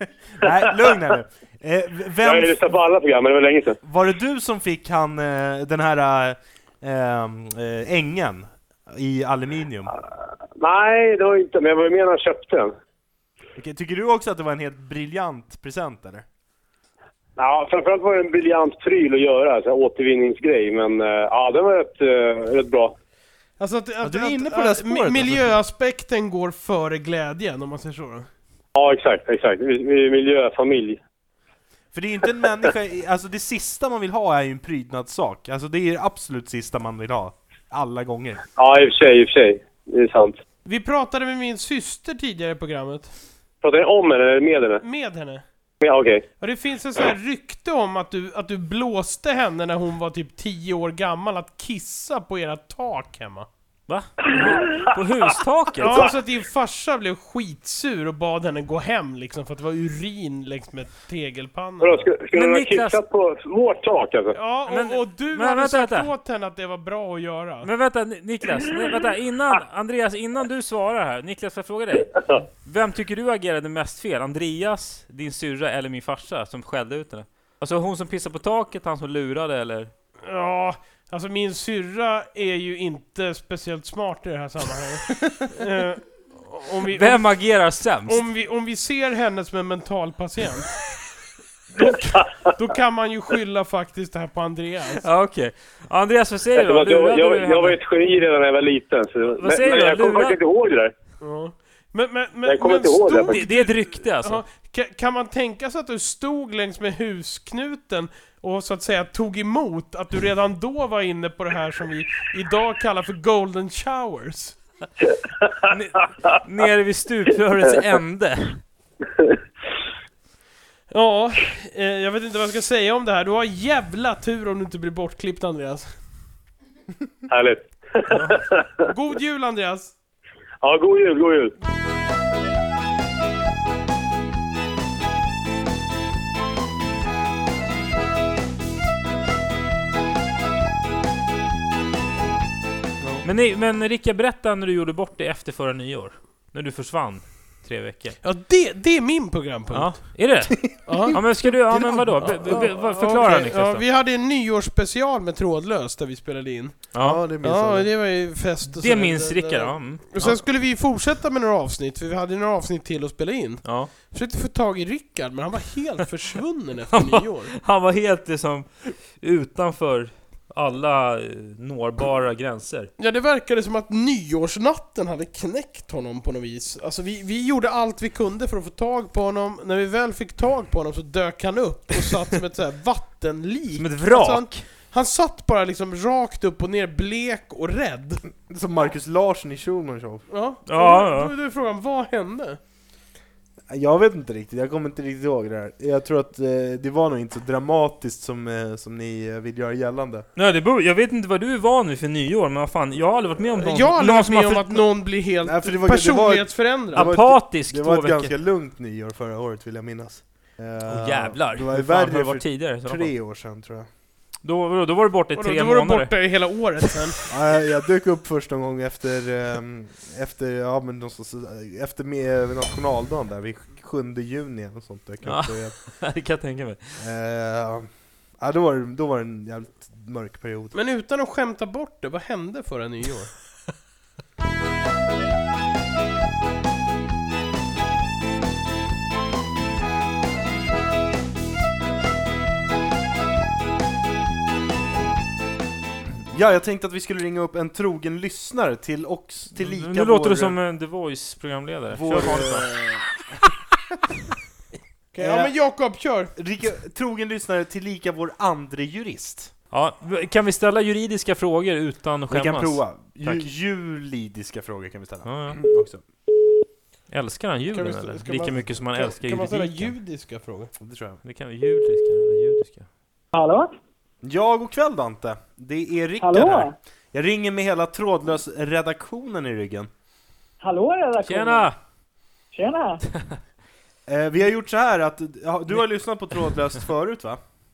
Nej, lugn här nu. Eh, v- Jag har vem, ju lyssnat på alla program, men det var länge sedan. var det du som fick han, eh, den här eh, ehm, eh, ängen i aluminium? Nej, det var inte, men jag var ju med när han köpte den. Okej, Tycker du också att det var en helt briljant present eller? Ja, framförallt var det en briljant pryl att göra, så här återvinningsgrej, men eh, ja, den var rätt, eh, rätt bra. Alltså att, att, du är inne på att, det här att spåret, mi- alltså. Miljöaspekten går före glädjen, om man säger så. då. Ja, exakt, exakt. Vi, vi är miljöfamilj. För det är ju inte en människa, i- alltså det sista man vill ha är ju en prydnadssak. Alltså det är ju det absolut sista man vill ha. Alla gånger. Ja, i och för sig, i och för sig. Det är sant. Vi pratade med min syster tidigare i programmet, Pratar ni om henne eller med henne? med henne. Ja, okej. Ja, det finns en sån här rykte om att du, att du blåste henne när hon var typ 10 år gammal att kissa på era tak hemma. Va? På hustaket? Ja, så att din farsa blev skitsur och bad henne gå hem liksom för att det var urin längs med tegelpannan. Vadå, ska, ska de ha kissat på vårt tak alltså? Ja, och, och du men hade vänta, sagt vänta. åt henne att det var bra att göra. Men vänta Ni- Niklas, nej, vänta, innan, Andreas innan du svarar här, Niklas får jag fråga dig? Vem tycker du agerade mest fel? Andreas, din syrra eller min farsa som skällde ut henne? Alltså hon som pissade på taket, han som lurade eller? Ja, alltså min syrra är ju inte speciellt smart i det här sammanhanget. Eh, om vi- Vem agerar sämst? Om vi, om vi ser henne som en mental patient, då, då kan man ju skylla faktiskt det här på Andreas. Ja okej. Andreas vad säger du? Eftersom att jag, Lurade jag, du jag, jag var henne? ju ett geni redan när jag var liten. Så, men, säger men du? jag kommer Lura- faktiskt inte ihåg det där. Ja. Men, men, men, Jag kommer men inte ihåg det stod- faktiskt. Det är ett rykte alltså. Ja, kan, kan man tänka sig att du stod längs med husknuten och så att säga tog emot att du redan då var inne på det här som vi idag kallar för golden showers? Nere vid stuprörets ände. Ja, eh, jag vet inte vad jag ska säga om det här. Du har jävla tur om du inte blir bortklippt Andreas. Härligt. God jul Andreas! Ja, god jul, god jul. Men, nej, men Rickard, berätta när du gjorde bort det efter förra nyår. När du försvann. Tre veckor. Ja, det, det är min programpunkt. Ja, är det? Ja. ja men ska du, ja men vadå? Be, be, be, vad- förklara Okej, Niklas ja, då. Vi hade en nyårsspecial med trådlöst där vi spelade in. Ja, det minns Ja, jag. det var ju fest och Det sådär. minns Det- Rickard, det- ja. Mm. Och sen Ja. skulle vi fortsätta med några avsnitt, för vi hade ju några avsnitt till att spela in. Ja. Försökte få tag i Rickard, men han var helt försvunnen efter nyår. Han var helt liksom utanför alla eh, nåbara gränser. Ja, det verkade som att nyårsnatten hade knäckt honom på något vis. Alltså vi, vi gjorde allt vi kunde för att få tag på honom. När vi väl fick tag på honom så dök han upp och satt som ett så här vattenlik. Alltså, Som ett vrak. han, han satt bara liksom rakt upp och ner, blek och rädd. Som Marcus Larsson i Schulman Show. Ja, Ja, och ja. Då, då är frågan, vad hände? Jag vet inte riktigt, jag kommer inte riktigt ihåg det här. Jag tror att eh, det var nog inte så dramatiskt som, eh, som ni eh, vill göra gällande. Nej, det beror, jag vet inte vad du är van vid för nyår, men vad fan, jag har aldrig varit med om någon, Jag har aldrig varit som med har om för- att någon blir helt Nej, för det var- det var- personlighetsförändrad. det var ett- Apatisk Det var två ett veckor. ganska lugnt nyår förra året vill jag minnas. Åh Åh, jävlar. Det var ju Hur fan har värre det för varit tidigare i så tre år sedan tror jag. Då, då, då var du borta i Vadå, tre då var du månader. borta i hela året sen. Ja, jag- jag dök upp första gången efter, ehm, efter, ja, men någonstans, eh, efter med nationaldagen där, vid 7 juni eller något sånt. Dök jag Ja, upp. igen. det kan jag tänka mig. Eh, ja, då, var, det- då var det en jävligt mörk period. Men utan att skämta bort det, vad hände förra nyår? Ja, jag tänkte att vi skulle ringa upp en trogen lyssnare till ox, till lika Nu låter vår, eh, du som en The Voice-programledare. vår, Kör vanligt då. Okej, ja men Jakob, kör! Eh, Rika, trogen lyssnare till lika vår andre jurist. Ja, v- kan vi ställa juridiska frågor utan att Vi skämmas? kan prova. Tack. Ju, juridiska frågor kan vi ställa. Mm, Ja, ja. Också. Älskar han julen Kan vi- eller? ska Lika man- mycket som han Kan, älskar kan man ställa juridiken? judiska frågor? Det tror jag. Det kan vi, judiska eller judiska? Hallå? Ja, god kväll Dante. Det är Rickard Hallå? här. Jag ringer med hela trådlös-redaktionen i ryggen. Hallå redaktionen! Tjena! Tjena! Eh, vi har gjort så här att, ja, du har lyssnat på trådlöst förut va?